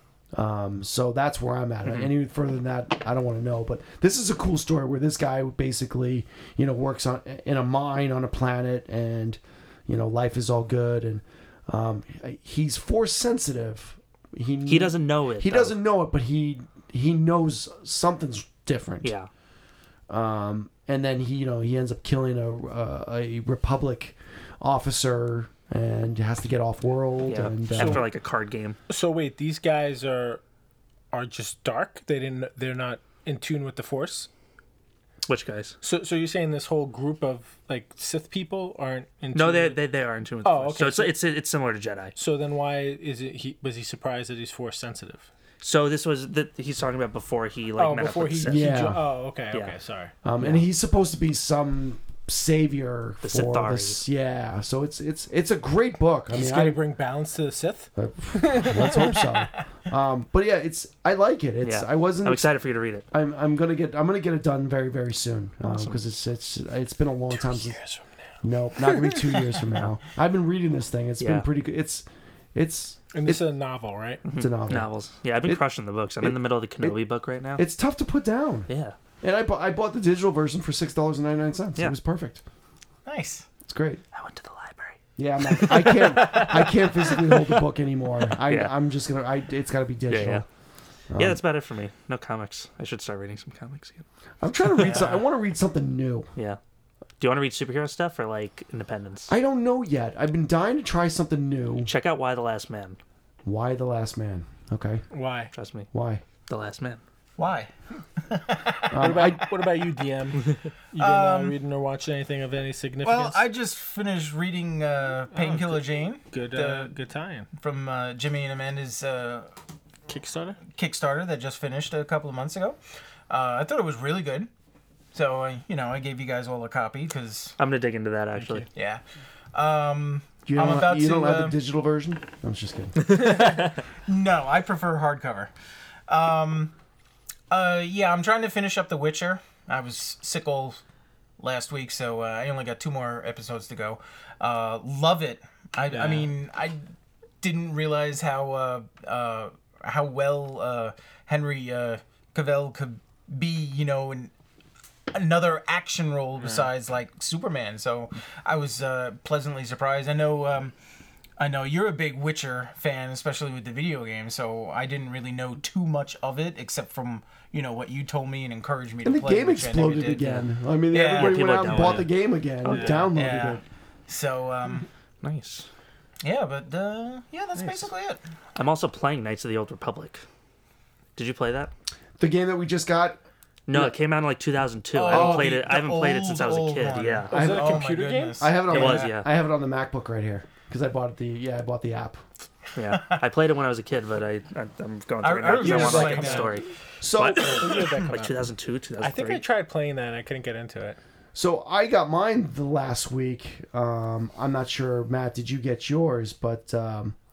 Um, so that's where I'm at. Mm-hmm. Any further than that, I don't want to know. But this is a cool story where this guy basically, you know, works on in a mine on a planet, and you know, life is all good, and um, he's force sensitive. He He doesn't know it. he though. doesn't know it, but he he knows something's different. Yeah. Um, and then he you know he ends up killing a a, a republic officer and has to get off world Yeah. and uh, After like a card game. So wait, these guys are are just dark. They didn't. They're not in tune with the Force. Which guys? So so you're saying this whole group of like Sith people aren't in No, tune they with- they, they are in tune with the Oh, Force. okay. So it's, it's it's similar to Jedi. So then why is it? He was he surprised that he's Force sensitive? So this was that he's talking about before he like oh, met before up he. with the he Sith. Yeah. jo- oh, okay. Yeah. Okay. Sorry. um, and he's supposed to be some savior The for Sithari. this yeah so it's it's it's a great book i He's mean gonna I, bring balance to the Sith. uh, let's hope so um but yeah it's i like it it's Yeah. i wasn't I'm excited for you to read it. I'm, I'm gonna get i'm gonna get it done very very soon because it's it's it's been a long time since Years from now. Nope, not gonna be two years from now. I've been reading this thing. It's Yeah. been pretty good. It's, it's, And this is a novel, right? it's a novel. Novels. Yeah, I've been crushing the books. I'm in the middle of the Kenobi book right now. It's tough to put down. yeah. And I bought, I bought the digital version for six dollars and ninety nine cents. Yeah. It was perfect. Nice. It's great. I went to the library. Yeah, I'm not, I can't, I can't physically hold the book anymore. I, Yeah. I'm just gonna, I, it's gotta be digital. yeah. yeah, that's about it for me. No comics. I should start reading some comics again. I'm trying to read. some, I want to read something new. Yeah. Do you want to read superhero stuff or like Independence? I don't know yet. I've been dying to try something new. Check out Why the Last Man. Why the Last Man? Okay, Why? Trust me, why? The Last Man. Why? Um, What I, about, what about you, DM? You been uh, reading or watching anything of any Well, significance? I just finished reading uh, Painkiller Jane Oh, good, uh, the- good tie-in. from uh, Jimmy and Amanda's uh, Kickstarter. Kickstarter that just finished a couple of months ago. Uh, I thought it was really good. So, I, you know, I gave you guys all a copy because, I'm gonna dig into that actually. yeah. Um, you I'm don't, about you don't to, have uh, the digital version? I was just kidding. No, I prefer hardcover. Um, uh, yeah, I'm trying to finish up The Witcher. I was sick all last week, so uh, I only got two more episodes to go. Uh, love it. I, I mean, I didn't realize how uh, uh, how well uh, Henry uh, Cavill could be, you know, in another action role Hmm. besides like Superman. So I was uh, pleasantly surprised. I know. Um, I know you're a big Witcher fan, especially with the video game. So I didn't really know too much of it, except from you know what you told me and encouraged me And to the play. game which I never exploded did. again. I mean, Yeah, everybody people went out and bought downloaded the it. game again, or downloaded Yeah. it. So um, Nice. yeah, but uh, yeah, that's basically it. I'm also playing Knights of the Old Republic. Did you play that? The game that we just got. No, it came out in like 2002. I haven't Oh, played the- it. I haven't the played it since I was a old kid. one. Yeah. Was I- it a Oh my computer game? goodness. I have it on. It the, was, yeah. I have it on the MacBook right here because I bought the yeah I bought the app. Yeah, I played it when I was a kid, but I, I I'm going I- through it I now 'cause I, remember want like playing a that. story. So When did that come Like out? 2002, I think I 2003. tried playing that and I couldn't get into it. So I got mine the last week. Um, I'm not sure, Matt. Did you get yours? But um,